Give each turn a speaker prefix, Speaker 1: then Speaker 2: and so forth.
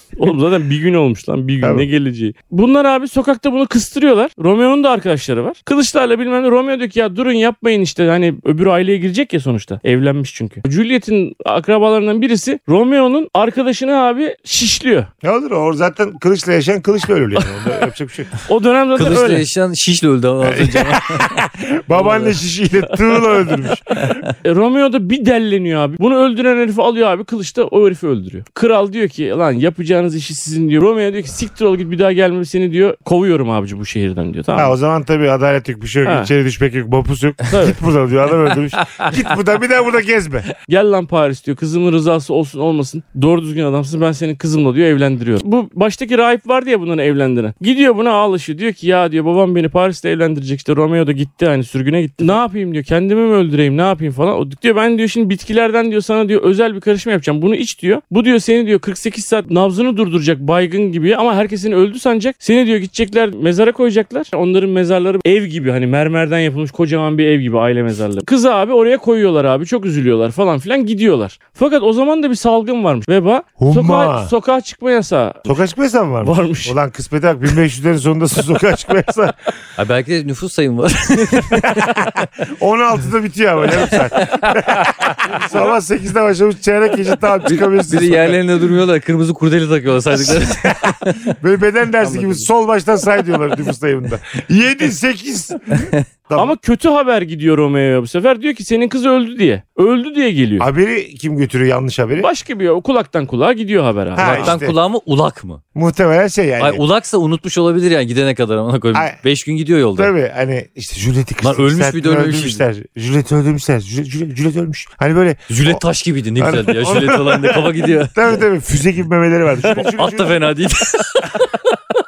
Speaker 1: Oğlum zaten bir gün olmuş lan bir gün
Speaker 2: Tabii.
Speaker 1: ne geleceği. Bunlar abi sokakta bunu kıstırıyorlar. Romeo'nun da arkadaşları var. Kılıçlarla bilmem ne Romeo diyor ki ya durun yapmayın işte hani öbür aileye girecek ya sonuçta. Evlenmiş çünkü. Juliet'in akrabalarından birisi Romeo'nun arkadaşını abi şişliyor.
Speaker 2: Ne olur o zaten kılıçla yaşayan kılıçla ölür yani. Onda yapacak bir şey. yok.
Speaker 1: O dönem zaten
Speaker 3: Kılıçla
Speaker 1: öyle.
Speaker 3: yaşayan şişle öldü ama az önce.
Speaker 2: Babaanne şişiyle tığla öldürmüş.
Speaker 1: E, Romeo da bir delleniyor abi. Bunu öldüren herifi alıyor abi kılıçla o herifi öldürüyor. Kral diyor ki lan yapacağınız işi sizin diyor. Romeo diyor ki siktir ol git bir daha gelme seni diyor. Kovuyorum abici bu şehirden diyor. Tamam. mı?
Speaker 2: Ha, o zaman tabii adalet yok bir şey yok.
Speaker 1: Ha.
Speaker 2: İçeri düşmek yok. Mapus yok.
Speaker 1: Tabii.
Speaker 2: Git buradan diyor. Adam öldürmüş. Git buradan bir daha burada gezme.
Speaker 1: Gel lan Paris diyor. Kızımın rızası olsun olmasın. Doğru düzgün adamsın. Ben senin kızımla diyor evlendiriyorum. Bu baştaki rahip vardı ya bunları evlendiren. Gidiyor buna ağlaşıyor. Diyor ki ya diyor babam beni Paris'te evlendirecek. İşte Romeo da gitti hani sürgüne gitti. Ne yapayım diyor. Kendimi mi öldüreyim ne yapayım falan. O diyor ben diyor şimdi bitkilerden diyor sana diyor özel bir karışma yapacağım. Bunu iç diyor. Bu diyor seni diyor 48 saat nabzını durduracak baygın gibi ama herkes seni öldü sanacak. Seni diyor gidecekler mezara koyacaklar. Onların mezarları ev gibi hani mermerden yapılmış kocaman bir ev gibi aile mezarları. Kızı abi oraya koyuyorlar abi çok üzülüyorlar falan filan gidiyorlar. Fakat o zaman da bir salgın varmış veba.
Speaker 2: Humma.
Speaker 1: Sokağa, sokağa çıkma yasağı
Speaker 2: Sokağa çıkma yasağı mı varmış?
Speaker 1: varmış.
Speaker 2: Ulan kısmete bak 1500'lerin sonunda sokağa çıkma yasağı.
Speaker 3: Ha, belki de nüfus sayım var.
Speaker 2: 16'da bitiyor ama yarım saat. Sabah 8'de başlamış çeyrek gece tamam çıkabilirsin.
Speaker 3: Biri yerlerinde durmuyorlar. Kırmızı kurdele takıyorlar saydıkları.
Speaker 2: Böyle beden dersi gibi
Speaker 3: Anladım.
Speaker 2: sol baştan say diyorlar nüfus dayımında. 7, 8.
Speaker 1: Ama kötü haber gidiyor Romeo'ya bu sefer. Diyor ki senin kız öldü diye. Öldü diye geliyor.
Speaker 2: Haberi kim götürüyor yanlış haberi?
Speaker 1: Başka bir kulaktan kulağa gidiyor haber abi.
Speaker 2: Ha,
Speaker 3: Kulaktan
Speaker 2: işte.
Speaker 3: kulağa mı ulak mı?
Speaker 2: Muhtemelen şey yani.
Speaker 3: Ay ulaksa unutmuş olabilir yani gidene kadar ona koyayım.
Speaker 2: Ay.
Speaker 3: 5 gün gidiyor yolda.
Speaker 2: Tabii hani işte Juliet'i
Speaker 3: Lan
Speaker 2: kıstırmışlar.
Speaker 3: ölmüş bir de ölmemiş
Speaker 2: öldürmüşler. Juliet'i öldürmüşler. Juliet, Juliet, Juliet ölmüş. Hani böyle
Speaker 3: Jület taş gibiydi ne
Speaker 2: Aynen.
Speaker 3: güzeldi ya. Jület alan da kafa gidiyor.
Speaker 2: tabii tabii füze gibi memeleri vardı. Juliet, Juliet,
Speaker 3: At da
Speaker 2: Juliet.
Speaker 3: fena değil.